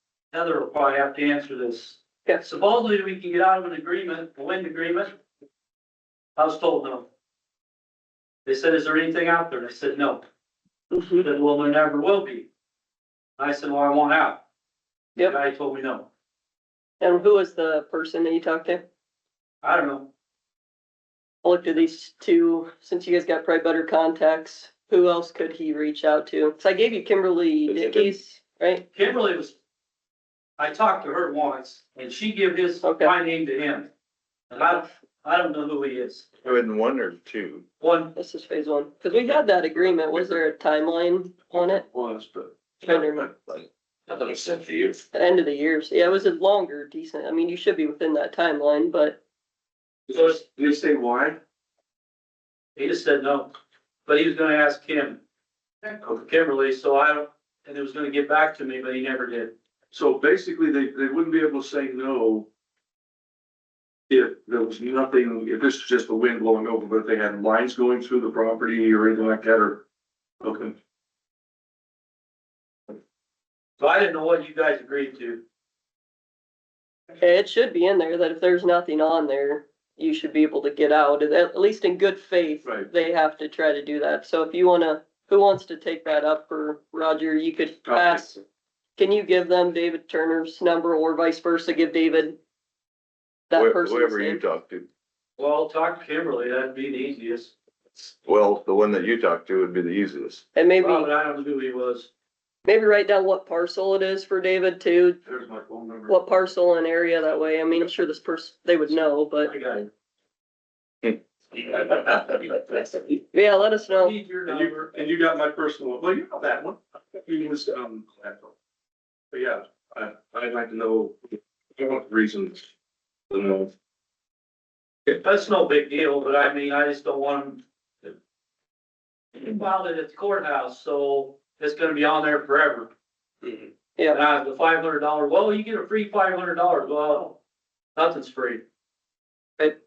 Heather will probably have to answer this. Yeah. Supposedly we can get out of an agreement, a wind agreement. I was told no. They said, is there anything out there? And I said, no. They said, well, there never will be. And I said, well, I want out. The Yep. Guy told me no. And who was the person that you talked to? I don't know. I looked at these two, since you guys got probably better contacts, who else could he reach out to? So I gave you Kimberly Dickies, right? Kimberly was, I talked to her once and she gave his, Okay. my name to him. And I, don't- I don't know who he is. I wouldn't wonder too. One, This is phase one, because we had that agreement. Was there a timeline on it? Was, but Trying to remember. Another sent to you. The End of the year. So yeah, it was a longer decent, I mean, you should be within that timeline, but so it's- did they say why? He just said no, but he was gonna ask Kim, Kimberly, so I, don't and it was gonna get back to me, but he never did. So basically, they, they wouldn't be able to say no. If there was nothing, if this was just the wind blowing over, but if they had lines going through the property or anything like that, or, okay. So I didn't know what you guys agreed to. it should be in there that if there's nothing on there, you should be able to get out, at- at least in good faith. Right. They have to try to do that. So if you wanna, who wants to take that up for Roger, you could pass. Can you give them David Turner's number or vice versa, give David that Wh- person's Whoever you name? talk to. Well, talk to Kimberly, that'd be the easiest. Well, the one that you talk to would be the easiest. And maybe, Well, but I don't know who he was. maybe write down what parcel it is for David too, There's my phone number. what parcel and area that way. I mean, I'm sure this person, they would know, but I got it. yeah, let us know. Need your And you, number. and you got my personal, well, you got that one. It was, um, that one. But yeah, I, I'd like to know, I want reasons. to know. That's no big deal, but I mean, I just don't want him. to- He filed it at the courthouse, so it's gonna be on there forever. Yeah. Now, the five hundred dollar, well, you get a free five hundred dollars, well, nothing's free.